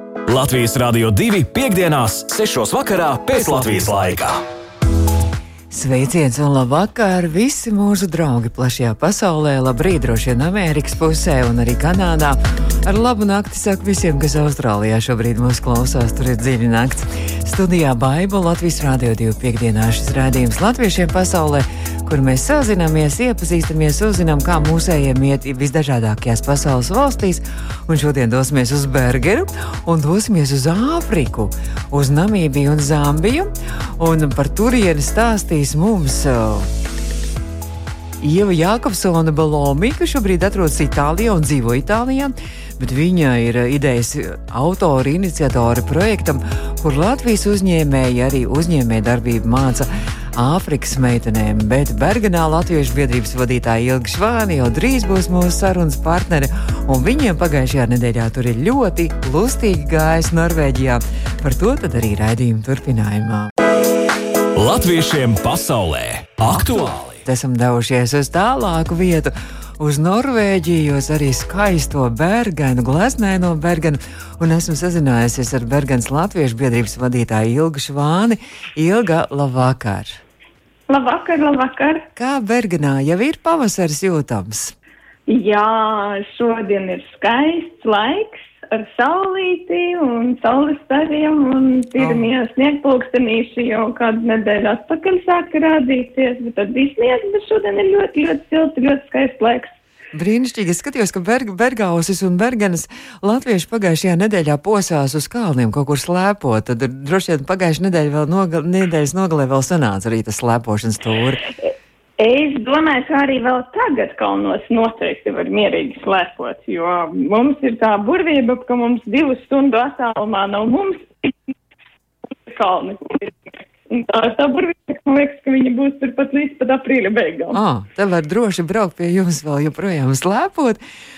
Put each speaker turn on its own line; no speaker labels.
Latvijas Rādio 2.5.6. vakarā pēc Latvijas laika.
Sveiciens un labvakar visi mūsu draugi plašajā pasaulē, labrīt droši vien Amerikas pusē un arī Kanādā. Ar labu nakti saku visiem, kas Austrālijā šobrīd mūs klausās, tur ir dziļa nakts. Studijā Baiba Latvijas Rādio 2.5. šis rādījums latviešiem pasaulē kur mēs sazināmies, iepazīstamies, uzzinām, kā mūsējiem iet visdažādākajās pasaules valstīs. Un šodien dosimies uz Bergeru un dosimies uz Āfriku, uz Namībiju un Zambiju. Un par turieni stāstīs mums. Uh, Ieva Jākapsona Balomi, kas šobrīd atrodas Itālijā un dzīvo Itālijā, bet viņa ir idejas autora, iniciatora projektam, kur Latvijas uzņēmēji arī uzņēmēja darbību māca Āfrikas meitenēm, bet Bergenā Latviešu biedrības vadītāja Ilga Švāni jau drīz būs mūsu sarunas partnere, un viņiem pagājušajā nedēļā tur ir ļoti lustīgi gājis Norvēģijā. Par to tad arī raidījuma turpinājumā.
Latviešiem pasaulē aktuāli!
Esam devušies uz tālāku vietu uz Norvēģiju, uz arī skaisto Bergenu, gleznēno Bergenu, un esmu sazinājusies ar Bergenas Latviešu biedrības vadītāju Ilgu Švāni. Ilga, labvakar!
Labvakar, labvakar!
Kā Bergenā jau ir pavasaris jūtams?
Jā, šodien ir skaists laiks ar saulīti un saules stariem un pirmie oh. sniegpulkstenīši jau kādu nedēļu atpakaļ sāka rādīties, bet tad bija sniegs, bet šodien ir ļoti, ļoti silts, ļoti skaists laiks.
Brīnišķīgi. Es skatījos, ka Berg, Bergausis un Bergenas latvieši pagājušajā nedēļā posās uz kalniem kaut kur slēpot. Tad droši vien pagājušajā nedēļā vēl nogal, nedēļas nogalē vēl sanāca arī tas slēpošanas tūri.
Es domāju, ka arī vēl tagad kalnos noteikti var mierīgi slēpot, jo mums ir tā burvība, ka mums divu stundu attālumā nav mums kalni. Tā ir tā burvība, man liekas, ka viņi būs turpat līdz pat aprīļa beigām.
Ah, tad var droši braukt pie jums vēl joprojām slēpot,